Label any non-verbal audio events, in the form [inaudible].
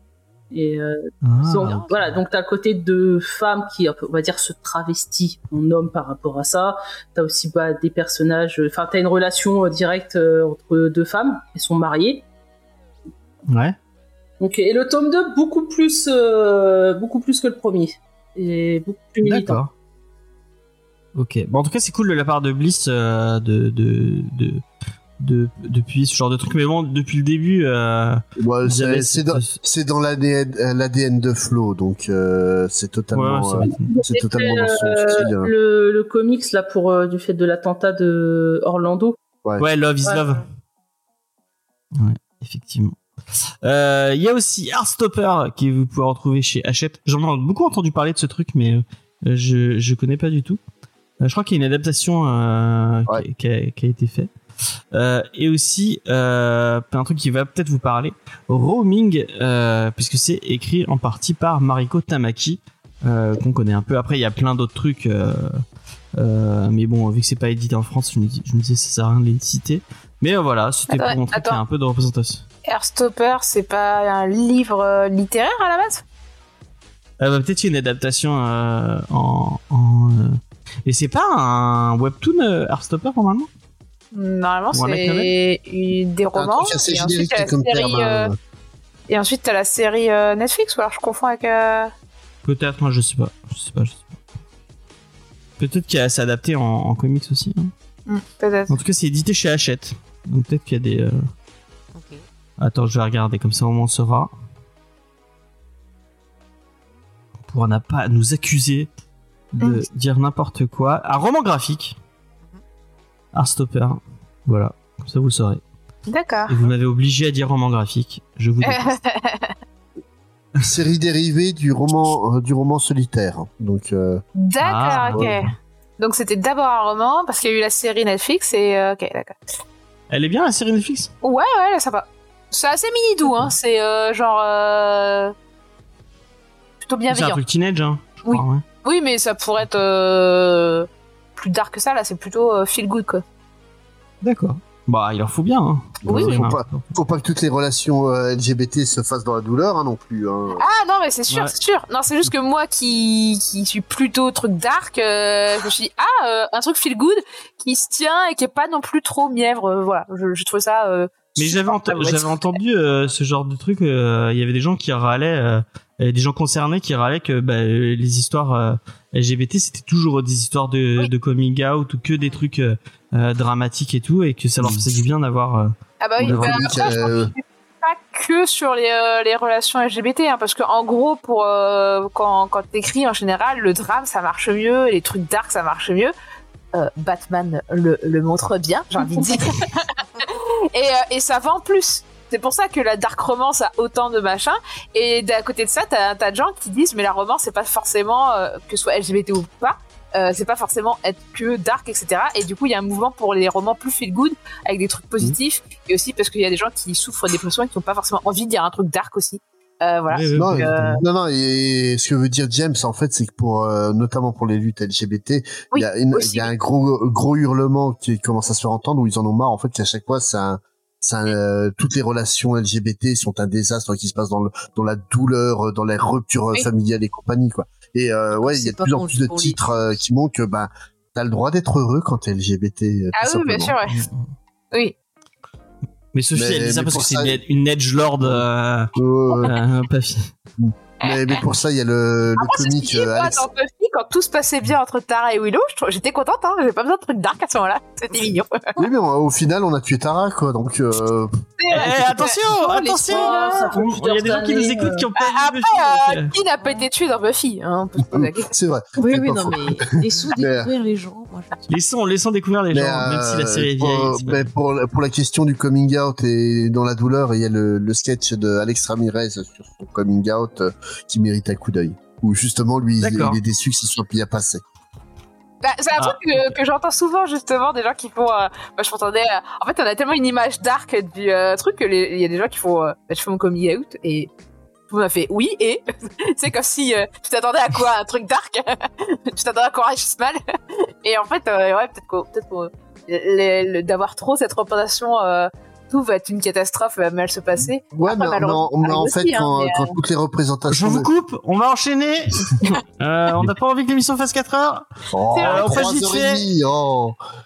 Et euh, Ah. donc, voilà, donc t'as le côté de femmes qui, on va dire, se travestit en homme par rapport à ça. T'as aussi bah, des personnages, enfin t'as une relation euh, directe euh, entre deux femmes, elles sont mariées. Ouais. Donc, et le tome 2, beaucoup plus, euh, beaucoup plus que le premier. Et beaucoup plus militant. D'accord. Ok. Bon, en tout cas, c'est cool de la part de Bliss euh, de, de, de, de- depuis ce genre de truc. Mais bon, depuis le début, euh, ouais, vous avez c'est c'est cette- dans, c'est dans l'ADN euh, l'ADN de Flo, donc euh, c'est Ouais, totalement, ça euh, m'étonne. c'est Et totalement dans son euh, style. hein. le, le comics là pour euh, du fait de l'attentat de Orlando. ouais. Ouais, Love is Ouais. Love. Ouais, effectivement. Euh, Il y a aussi Heartstopper que vous pouvez retrouver chez Hachette. J'en ai beaucoup entendu parler de ce truc, mais euh, je, je connais pas du tout. Euh, je crois qu'il y a une adaptation euh, qui- Ouais. qui, a, qui a été faite. Euh, et aussi, euh, un truc qui va peut-être vous parler, Roaming, euh, puisque c'est écrit en partie par Mariko Tamaki, euh, qu'on connaît un peu. Après, il y a plein d'autres trucs, euh, euh, mais bon, vu que c'est pas édité en France, je me, dis, je me disais ça sert à rien de les citer. Mais euh, voilà, c'était Attends, pour montrer qu'il y a attends. un peu de représentation. Airstopper, c'est pas un livre euh, littéraire à la base Euh, bah, peut-être une adaptation euh, en. en, euh, Et c'est pas un webtoon euh, Heartstopper normalement Normalement, Ou un mec c'est une- des C'est un romans. truc assez et, ensuite, générique t'as la comme série, terme. hein. euh, et ensuite, t'as la série euh, Netflix, ou alors je confonds avec. euh, Peut-être, moi je sais pas. Je sais pas, je sais pas. Peut-être qu'elle s'est adaptée en, en comics aussi. hein. hmm, Peut-être. En tout cas, c'est édité chez Hachette. Donc peut-être qu'il y a des. euh, Ok. Attends, je vais regarder, comme ça au moins on saura. On pourra n'a pas à nous accuser de Mm. dire n'importe quoi. Un roman graphique. Heartstopper. Voilà, comme ça vous le saurez. D'accord. [laughs] Et vous m'avez obligé à dire roman graphique. Je vous Eh. déteste. Série dérivée du roman euh, du roman solitaire. Donc euh, D'accord, Ah, ok. ouais. Donc, c'était d'abord un roman, parce qu'il y a eu la série Netflix, et. euh, ok, d'accord. Elle est bien la série Netflix Ouais, ouais, elle est sympa. C'est assez mini doux, hein. C'est euh, genre. euh, C'est plutôt un bienveillant. truc teenage, hein, je Oui. crois, ouais. Oui, mais ça pourrait être euh, plus dark que ça. Là, c'est plutôt euh, feel good, quoi. D'accord. Bah, il en faut bien. Hein. Oui, Il en faut oui. Faut faut pas que toutes les relations euh, LGBT se fassent dans la douleur hein, non plus. hein. Ah non, mais c'est sûr, Ouais. c'est sûr. Non, c'est juste que moi qui, qui suis plutôt truc dark, euh, je me suis dit, ah, euh, un truc feel good qui se tient et qui est pas non plus trop mièvre. euh, voilà, je, je trouve ça. euh, Mais super j'avais ent- chouette. j'avais entendu euh, ce genre de truc. euh, Il y avait des gens qui râlaient euh, euh, des gens concernés qui râlaient que bah, euh, les histoires euh, LGBT c'était toujours des histoires de, de coming out ou que des trucs euh, euh, dramatiques et tout et que ça leur faisait du bien d'avoir euh, Ah bah oui, On bah, devrait après, dire, je pense euh, que c'est pas que sur les, euh, les relations LGBT, hein, parce que en gros, pour euh, quand, quand t'écris en général, le drame ça marche mieux, les trucs dark ça marche mieux. Euh, Batman le, le montre bien, j'ai envie de dire. et, euh, et ça vend plus. C'est pour ça que la dark romance a autant de machins. Et d'à côté de ça, t'as t'as de gens qui disent mais la romance c'est pas forcément euh, que ce soit LGBT ou pas. euh, c'est pas forcément être que dark, etc. Et du coup, il y a un mouvement pour les romans plus feel good, avec des trucs positifs, Mhm. et aussi parce qu'il y a des gens qui souffrent des pressions et qui n'ont pas forcément envie de dire un truc dark aussi. Euh, voilà. ouais, ouais, Non, ouais, euh, Non, non, et ce que veut dire James, en fait, c'est que pour, euh, notamment pour les luttes LGBT, il Oui, y a, une- aussi. il y a un gros, gros hurlement qui commence à se faire entendre où ils en ont marre, en fait, qu'à chaque fois, ça, ça, euh, toutes les relations LGBT sont un désastre qui se passe dans, le, dans la douleur, euh, dans les ruptures euh, Oui. familiales et compagnie, quoi. Et euh, ouais, il y c'est a de pas plus en con plus de pour les- titres euh, qui montrent que ben, t'as le droit d'être heureux quand t'es LGBT. euh, Ah tout oui, bien simplement. sûr, ouais. Oui. mais Sophie mais- elle dit ça mais parce pour que c'est ça- une, une edge lord euh, Ouais, ouais, ouais. euh, pas fi- mais, mais pour ça, il y a le, le Ah, Moi, c'est ce que comique j'ai Oh, dit, euh, moi, Alex dans Buffy, quand tout se passait bien entre Tara et Willow, je trou- j'étais contente, hein. J'avais pas besoin de truc dark à ce moment-là. C'était mignon. Oui, mais on- au final, on a tué Tara, quoi. Donc, euh, [laughs] Eh, attention attention hein. l'espoir, ça fait il y a des gens qui nous plusieurs écoutent qui ont pas Ah, vu après, Buffy, donc, euh. Qui n'a pas été tué dans Buffy, hein, on peut se poser la question. c'est vrai. Oui, C'est oui, pas non, faux. mais les sous [laughs] Mais- découvrir les gens. Moi, je... euh, laissons laissons découvrir les gens euh, même si la série est vieille Pour, c'est mais pour, la- pour la question du coming out et dans la douleur, il y a le, le sketch de Alex Ramirez sur son coming out euh, qui mérite un coup d'œil. Où justement, lui, il, D'accord. il est déçu que ce soit bien passé. Bah, c'est un Ah, truc que, que j'entends souvent justement des gens qui font. euh, bah, je m'entendais. euh, en fait, on a tellement une image dark du euh, truc que les- il y a des gens qui font. euh, bah, je fais mon coming out et tout le monde a fait oui et. [laughs] c'est comme si euh, tu t'attendais à quoi un truc dark. [laughs] tu t'attendais à quoi un racisme mal. [laughs] et en fait, euh, ouais, peut-être qu'on- peut-être qu'on- le- le- d'avoir trop cette représentation. euh, tout va être une catastrophe, va mal se passer. Ouais, mais, mais en- mais en Ah, malheureusement, fait, aussi, hein, quand, mais, quand toutes les Je représentations. vous coupe, on va enchaîner. Euh, on n'a pas envie que l'émission fasse 4 heures. Oh, C'est vrai, on passe trois vite heures fait. et demie, oh.